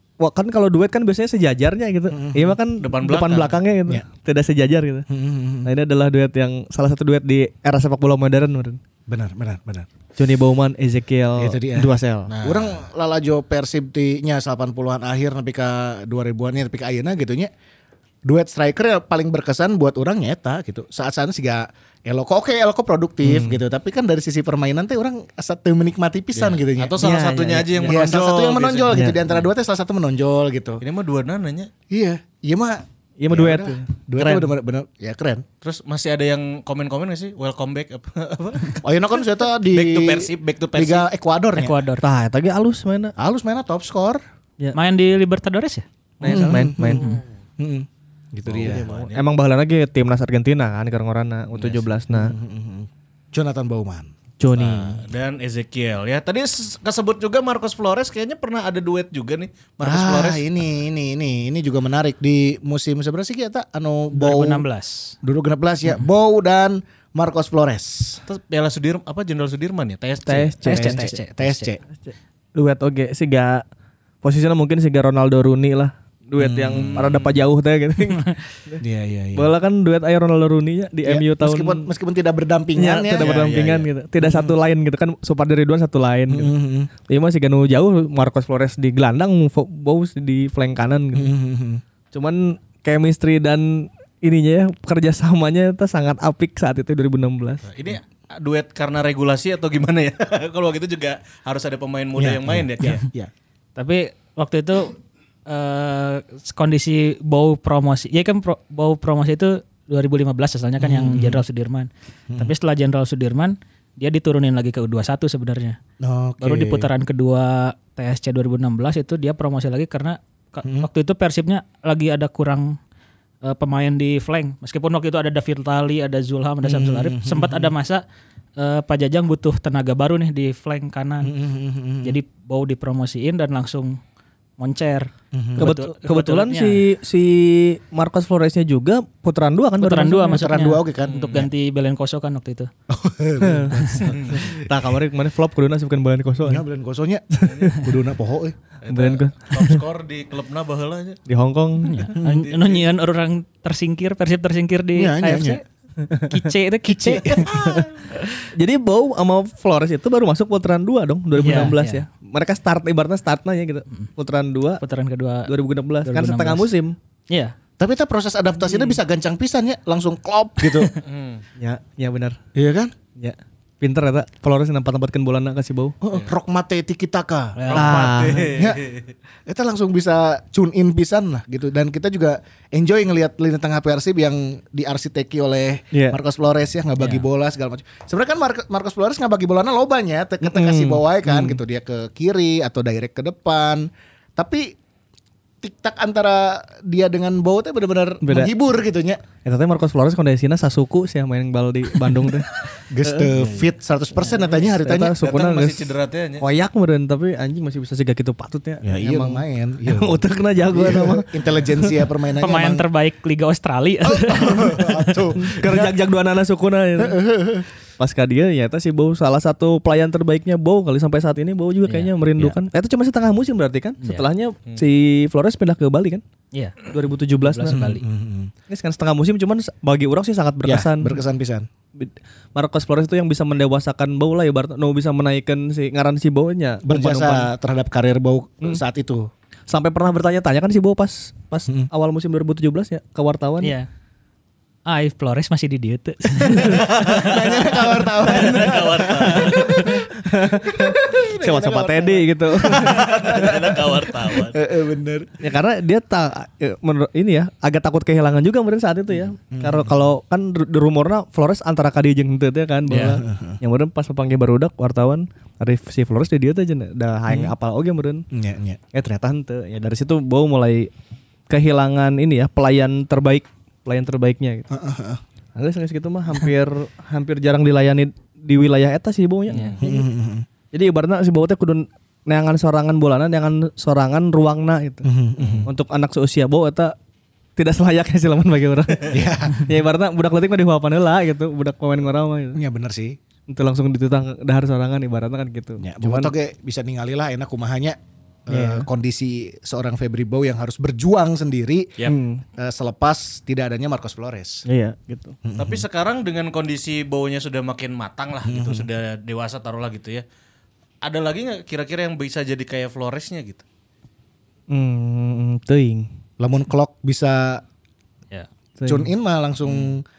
wah kan kalau duet kan biasanya sejajarnya gitu iya mah kan Depan belakang. belakangnya gitu Iya. tidak sejajar gitu nah ini adalah duet yang salah satu duet di era sepak bola modern meren. Benar, benar, benar. Johnny Bowman Iya, Ezekiel Itu dia. dua sel Nah. Orang Oh, lalajo Persib ti nya 80-an akhir nepi ka 2000-an nya nepi ka ayeuna gitu nya. Duet striker yang paling berkesan buat orang nyeta gitu. Saat saat sih gak Eloko oke Eloko produktif gitu, tapi kan dari sisi permainan teh orang asa teu menikmati pisan gitu nya. Atau salah Ya, ya, satunya ya. aja yang Ya, menonjol. salah satu yang menonjol biasanya. gitu Ya. di antara dua teh salah satu menonjol gitu. biasanya. Ini mah dua nananya. Iya, iya mah Iya mah duet. duet Keren. tuh bener, bener ya keren. Terus masih ada yang komen-komen gak sih? Welcome back apa? apa? Oh iya kan saya di Back to Persib, back to Persib. Liga Ekuador ya. Ekuador. tah Nah, eta ge alus mainnya Halus mainnya top score. Ya. Main di Libertadores ya? main main, main. Gitu dia. Mm-hmm. emang bahala lagi timnas Argentina kan karengorana U17 nah Oh. Jonathan Bauman. Johnny Dan Ezekiel ya. Tadi s- kesebut juga Marcos Flores kayaknya pernah ada duet juga nih Marcos ah, Flores. ini ini ini ini juga menarik di musim seberapa sih kita anu Bow 2016. 2016 ya. Bow dan Marcos Flores. Terus Piala Sudirman apa Jenderal Sudirman ya? TSC. TSC TSC. TSC. duet oge sih ga posisinya mungkin sih ga Ronaldo Rooney lah duet yang rada pa jauh teh gitu Iya iya iya. Bola kan duet air Ronaldo Rooney ya di Ya, MU tahun meskipun meskipun tidak Ya, berdampingan ya. Hmm. tidak berdampingan gitu. Tidak satu lain gitu kan Supar dari Ridwan satu lain gitu. Iya masih ganu jauh Marcos Flores di gelandang Fo- Bowes di flank kanan gitu. Hmm, Cuman chemistry dan ininya ya kerjasamanya itu sangat apik saat itu 2016. Nah, Ini duet karena regulasi atau gimana ya? Kalau gitu juga harus ada pemain muda yang main ya. kayak. Ya. Tapi waktu itu eh kondisi bau promosi. Ya kan pro- bau promosi itu 2015 asalnya kan yang Jenderal Sudirman. Mm-hmm. Tapi setelah Jenderal Sudirman dia diturunin lagi ke U21 sebenarnya. Oke. Baru di putaran kedua TSC 2016 itu dia promosi lagi karena ka- Hmm. waktu itu Persibnya lagi ada kurang eh, pemain di flank. Meskipun waktu itu ada David Tali, ada Zulham, ada Samsul Hmm. Arif, sempat ada masa eh, Pak Jajang butuh tenaga baru nih di flank kanan. Hmm, Jadi Bow dipromosiin dan langsung moncer. Hmm, Kebetu- Kebetu- ya. kebetulan kebetulannya. si si Marcos Floresnya juga putaran dua kan baru putaran dua masuk. maksudnya. Putaran dua oke kan? Untuk ganti Belenkoso kan waktu itu. Tah Nah, kemarin kemarin flop kuduna bukan bulan kosong. Nya bulan kosongnya. Kuduna poho eh. euy. Bulan kos- Top skor di klubna baheula nya. di Hong Kong. Iya. Anu- anu nyian orang tersingkir, Persib tersingkir di Iya, iya, iya. AFC. Kice itu kice. Jadi Bow sama Flores itu baru masuk putaran dua dong 2016 ya. Iya, Mereka start ibaratnya startnya ya gitu. Putaran dua Putaran kedua. 2016 kan setengah musim. Iya. Tapi itu proses adaptasinya bisa gancang pisan ya, langsung klop gitu. Ya, ya benar. Iya kan? Ya. Pinter ya, tak? Flores nempat tempatkan bola nak kasih Bow. Heeh, Rock mate tiki Eh, taka. Ah, Ya, kita langsung bisa tune in pisan lah gitu dan kita juga enjoy ngelihat lini tengah Persib yang diarsiteki oleh Iya. Marcos Flores ya nggak bagi bola segala macam. Sebenarnya kan Mar- Marcos Flores nggak bagi bolanya lobanya ke tengah si bawah kan gitu dia ke kiri atau direct ke depan. Tapi tiktak antara dia dengan Bowo teh benar-benar Beda. menghibur gitu nya. Eta teh Eh, Marcos Flores kondisinya Sasuku sih yang main bal di Bandung teh. Geus teu fit 100% katanya hari tanya. Eta sukuna Datang masih geus cedera teh nya. Koyak meureun tapi anjing masih bisa siga kitu patutnya. Ya iya Emang- main. Iya. Emang utekna jagoan sama. Intelijensia permainannya Pemain emang- terbaik Liga Australia. Oh. Atuh. Kerja jag dua nana sukuna ya. Pas ka dia ya eta si Bow salah satu pelayan terbaiknya Bow kali sampai saat ini Bow Iya. juga kayaknya merindukan. Eta cuma setengah musim berarti kan? Setelahnya Hmm. si Flores pindah ke Bali kan? Iya. 2017 nah. Bali. Ini kan setengah musim cuman bagi orang sih sangat Ya, berkesan. berkesan pisan. Marcos Flores itu yang bisa mendewasakan Bow lah ya Barto. No bisa menaikkan si ngaran si Bow-nya. berjasa terhadap karir bau saat itu. Sampai pernah bertanya-tanya kan si Bow pas pas Hmm. awal musim 2017 ya ke wartawan. Iya. Ah, Yves Flores masih di dieu teu. Nanya ke wartawan. Siapa-siapa Iya, Teddy gitu. Ada kawartawan. Eh, eh, Bener. Ya karena dia tak menurut ini ya agak takut kehilangan juga mungkin saat itu ya. Karena kalau kan ru- di rumorna Flores antara kadi jeung henteu teh kan bahwa yang meureun pas panggil barudak wartawan Arif si Flores di dia teh jeung da hayang apal oge meureun. Nya, nya. Ya ternyata henteu. Ya dari situ bau mulai kehilangan ini ya pelayan terbaik pelayan terbaiknya gitu. Heeh. Geus geus gitu mah hampir hampir jarang dilayani di wilayah eta sih baunya. Jadi ibaratnya si Bowo teh kudu neangan sorangan bolanan, neangan sorangan ruangna gitu. Untuk anak seusia Bowo eta tidak selayaknya sih lamun bagi orang. ya ibaratnya budak leutik mah dihuapan heula gitu, budak pemain ngorang mah gitu. Nya ya bener sih. Itu langsung ditutang dahar sorangan ibaratnya kan gitu. Nya, Cuman Ya, toge bisa ningali lah enak kumahanya. eh, kondisi seorang Febri Bow yang harus berjuang sendiri eh, selepas tidak adanya Marcos Flores. Iya, gitu. Tapi sekarang dengan kondisi baunya sudah makin matang lah gitu, sudah dewasa taruhlah gitu ya. Ada lagi nggak kira-kira yang bisa jadi kayak Floresnya gitu? Hmm, teuing. Lamun Klok bisa Ya. tune in mah langsung